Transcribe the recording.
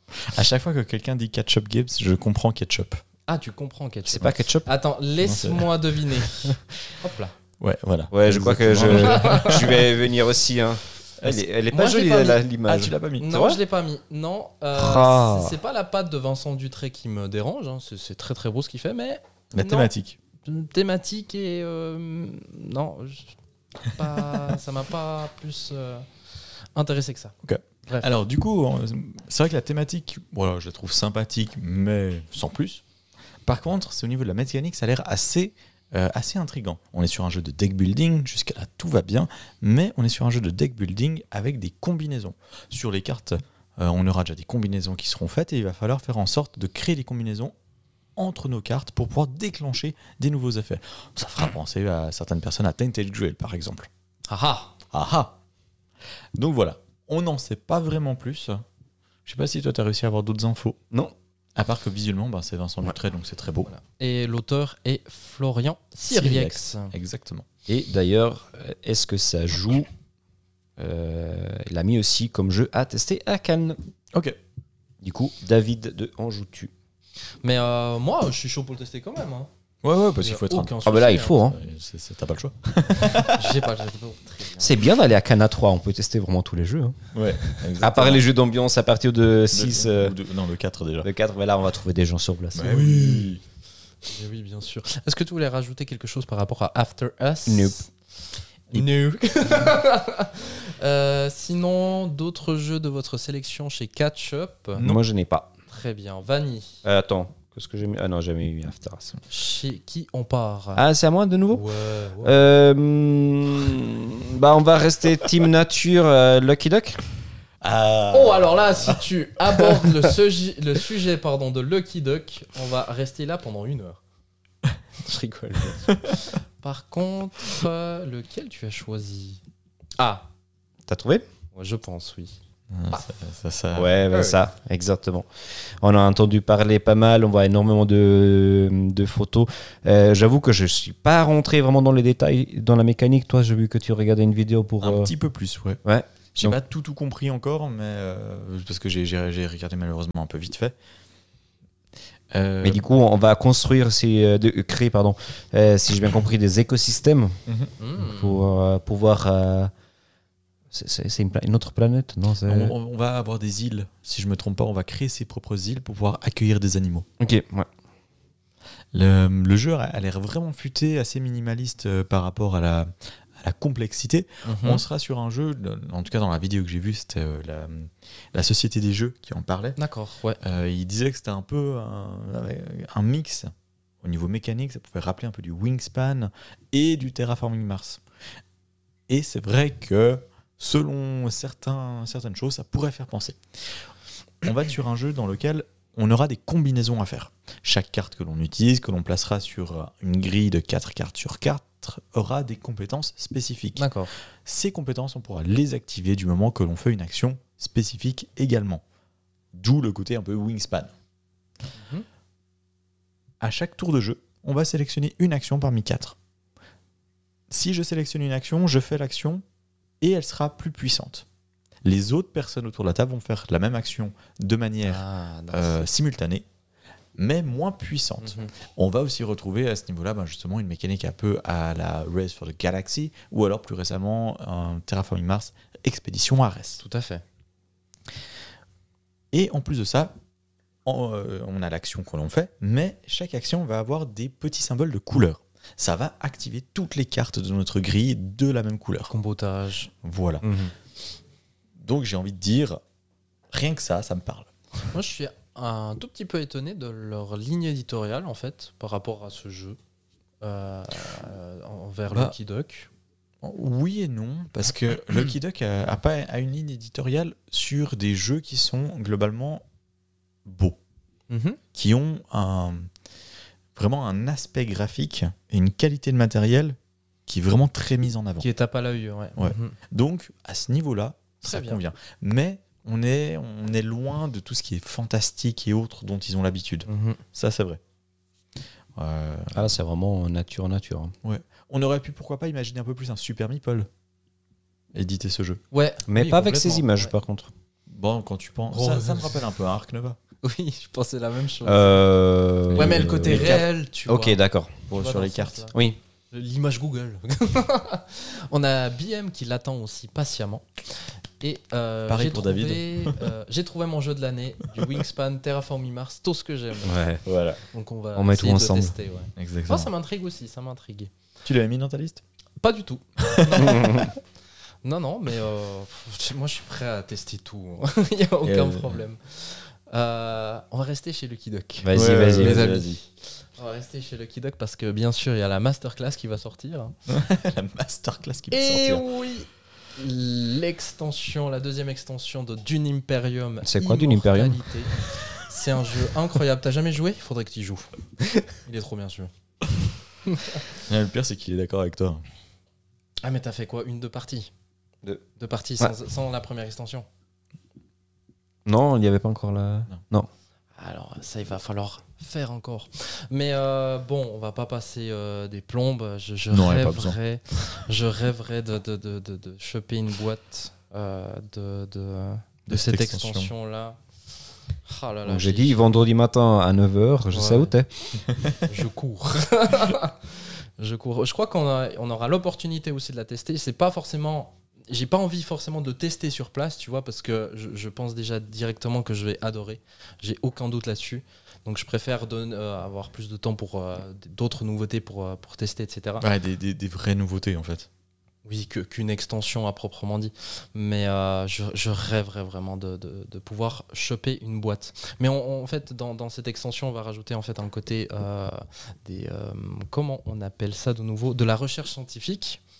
À chaque fois que quelqu'un dit ketchup Gibbs, je comprends ketchup. Ah, tu comprends Ketchup. C'est pas ketchup Attends, laisse-moi deviner. Hop là. Ouais, voilà. Ouais, je crois que je, Exactement. je vais venir aussi. hein. Elle, est- elle est Moi, pas je l'ai jolie, pas la- Ah, l'image. tu l'as pas mis. Non, je l'ai pas mis. Non, euh, Ah. c'est- c'est pas la patte de Vincent Dutré qui me dérange. hein. C'est- C'est très très beau ce qu'il fait, mais La Non. thématique. thématique et euh, non, je- pas- ça m'a pas plus euh, intéressé que ça. Alors, du coup, euh, c'est vrai que la thématique, voilà, je la trouve sympathique, mais sans plus. Par contre, c'est au niveau de la mécanique, ça a l'air assez, euh, assez intrigant. On est sur un jeu de deck building, jusqu'à là tout va bien, mais on est sur un jeu de deck building avec des combinaisons. Sur les cartes, euh, on aura déjà des combinaisons qui seront faites et il va falloir faire en sorte de créer des combinaisons entre nos cartes pour pouvoir déclencher des nouveaux effets. Ça fera penser à certaines personnes à Tainted Duel, par exemple. Ah ah. Ah ah Donc voilà, on n'en sait pas vraiment plus. Je sais pas si toi t'as réussi à avoir d'autres infos. Non. À part que visuellement, ben, c'est Vincent Dutré, donc c'est très beau. Voilà. Et l'auteur est Florian Siriex. Exactement. Et d'ailleurs, euh, est-ce que ça joue Euh, Il a mis aussi comme jeu à tester à Cannes. Ok. Du coup, David de Anjoutu. Mais euh, moi, je suis chaud pour le tester quand même. hein. Ouais, ouais, parce Il y qu'il a faut être un... aucun Ah, bah là, souci, il faut. Hein. Euh, c'est- c'est- T'as pas le choix. hein. J'ai pas, j'ai pas. Très bien. C'est bien d'aller à Cannes à 3, on peut tester vraiment tous les jeux. hein. Ouais. À part les jeux d'ambiance à partir de De- 6, ou euh, de- Non, le 4 déjà. de 4, là, on va trouver des gens sur place. Ouais, oui. Mais Eh oui, bien sûr. Est-ce que tu voulais rajouter quelque chose par rapport à After Us Nope. Nope. Euh, sinon, d'autres jeux de votre sélection chez Catch Up Moi, je n'ai pas. Très bien. Vanny, Euh, attends, qu'est-ce que j'ai mis Ah non, j'ai jamais eu After. Us. chez qui on part Ah, c'est à moi de nouveau Ouais, ouais. Euh, hmm, bah on va rester Team Nature euh, Lucky Duck. Ah. Oh, alors là, si tu abordes le, sujet- le sujet pardon, de Lucky Duck, on va rester là pendant une heure. Je rigole. Par contre, euh, lequel tu as choisi Ah, T'as trouvé ouais. Je pense, oui. Ah, ça- ça- ça- Ouais, ben ouais. ça, exactement. On a entendu parler pas mal, on voit énormément de, de photos. Euh, J'avoue que je suis pas rentré vraiment dans les détails, dans la mécanique. Toi, j'ai vu que tu regardais une vidéo pour. Un euh, petit peu plus, ouais. Ouais. J'ai Donc- pas tout, tout compris encore, mais euh, parce que j'ai j'ai- j'ai regardé malheureusement un peu vite fait. Euh, Mais du coup, on va construire, si, euh, de, créer, pardon, euh, si j'ai bien compris, des écosystèmes Hmm. Mm. pour euh, pouvoir. euh, c'est- c'est c'est une, pla- une autre planète, non c'est- on, on- on va avoir des îles, si je me trompe pas, on va créer ses propres îles pour pouvoir accueillir des animaux. Ok, ouais. Le, le jeu a- a l'air vraiment futé, assez minimaliste euh, par rapport à la, à la complexité. Mhm. On sera sur un jeu, en tout cas dans la vidéo que j'ai vue, c'était euh, la, la société des jeux qui en parlait. D'accord, ouais. Euh, il disait que c'était un peu un, un mix au niveau mécanique, ça pouvait rappeler un peu du Wingspan et du Terraforming Mars. Et c'est vrai que selon certains, certaines choses, ça pourrait faire penser. On va être sur un jeu dans lequel on aura des combinaisons à faire. Chaque carte que l'on utilise, que l'on placera sur une grille de 4 cartes sur 4, aura des compétences spécifiques. D'accord. Ces compétences, on pourra les activer du moment que l'on fait une action spécifique également. D'où le côté un peu wingspan. Mhm. À chaque tour de jeu, on va sélectionner une action parmi quatre. Si je sélectionne une action, je fais l'action et elle sera plus puissante. Les autres personnes autour de la table vont faire la même action de manière Ah, nice. euh, simultanée, mais moins puissante. Mhm. On va aussi retrouver à ce niveau-là ben, justement une mécanique un peu à la Race for the Galaxy ou alors plus récemment un Terraforming Mars Expédition Ares. Tout à fait. Et en plus de ça, en, euh, on a l'action que l'on fait, mais chaque action va avoir des petits symboles de couleur. Ça va activer toutes les cartes de notre grille de la même couleur. Combotage. Voilà. Donc j'ai envie de dire, rien que ça, ça me parle. Moi, je suis un tout petit peu étonné de leur ligne éditoriale, en fait, par rapport à ce jeu. Euh, euh, envers Bah. Lucky Duck. Oui et non, parce que Lucky Duck a, a pas, a une ligne éditoriale sur des jeux qui sont globalement beaux. Mhm. qui ont un, vraiment un aspect graphique et une qualité de matériel qui est vraiment très mise en avant. Qui est tape à l'œil, ouais. Ouais. Mhm. Donc, à ce niveau-là, Très ça bien. convient. Mais on est, on est loin de tout ce qui est fantastique et autres dont ils ont l'habitude. Mhm. Ça, c'est vrai. Euh, Ah, là, c'est vraiment nature, nature. hein. on aurait pu, pourquoi pas, imaginer un peu plus un Super Meeple éditer ce jeu. Ouais. Mais oui, pas avec complètement. ces images, Ouais. par contre. Bon, quand tu penses. Oh, ça, ouais. ça me rappelle un peu un Arc Nova. Oui, je pensais la même chose. Euh, ouais, mais le côté les cartes. réel, tu vois. Ok, d'accord. Bon, Tu vois, dans sur les ce cartes. sens-là. Oui. L'image Google. On a BM qui l'attend aussi patiemment. Et euh, Pareil j'ai pour trouvé, David. euh, j'ai trouvé mon jeu de l'année, du Wingspan, Terraforming Mars, tout ce que j'aime. Ouais. Voilà, Donc on va On met essayer tout de ensemble. tester. ouais. exactement. Moi, ça m'intrigue aussi, ça m'intrigue. tu l'avais mis dans ta liste Pas du tout. Non, non, mais euh, pff, moi je suis prêt à tester tout. hein. Il n'y a aucun Euh. problème. Euh, on va rester chez Lucky Duck. Vas-y, Ouais, vas-y, les vas-y, amis. vas-y. On va rester chez Lucky Duck parce que bien sûr il y a la masterclass qui va sortir. hein. La masterclass qui va Et sortir. oui L'extension, la deuxième extension de Dune Imperium. C'est quoi Dune Imperium Immortalité. C'est un jeu incroyable. T'as jamais joué Il faudrait que tu joues. Il est trop bien sûr. Ouais, Le pire, c'est qu'il est d'accord avec toi. Ah mais t'as fait quoi Une, deux parties Deux. Deux parties Ouais. sans, sans la première extension. Non, il n'y avait pas encore la. Non. Non. Alors ça il va falloir faire encore. Mais euh, bon, on va pas passer euh, des plombes. Je, je Non, y a pas besoin. rêverais, je rêverais de, de, de, de- de choper une boîte euh, de, de, de cette extension là. là là, Donc, j'ai dit vendredi matin à 9h, je sais Ouais. où t'es. je cours. je cours. Je crois qu'on a- on aura l'opportunité aussi de la tester. C'est pas forcément. J'ai pas envie forcément de tester sur place, tu vois, parce que je, je pense déjà directement que je vais adorer. J'ai aucun doute là-dessus. Donc je préfère donner- euh, avoir plus de temps pour euh, d'autres nouveautés pour, euh, pour tester, etc. Ouais, des, des, des vraies nouveautés en fait. Oui, que- qu'une extension à proprement dit. Mais euh, je, je rêverais vraiment de, de- de pouvoir choper une boîte. Mais on- on- en fait, dans, dans cette extension, on va rajouter en fait un côté euh, des. euh, comment on appelle ça de nouveau De la recherche scientifique.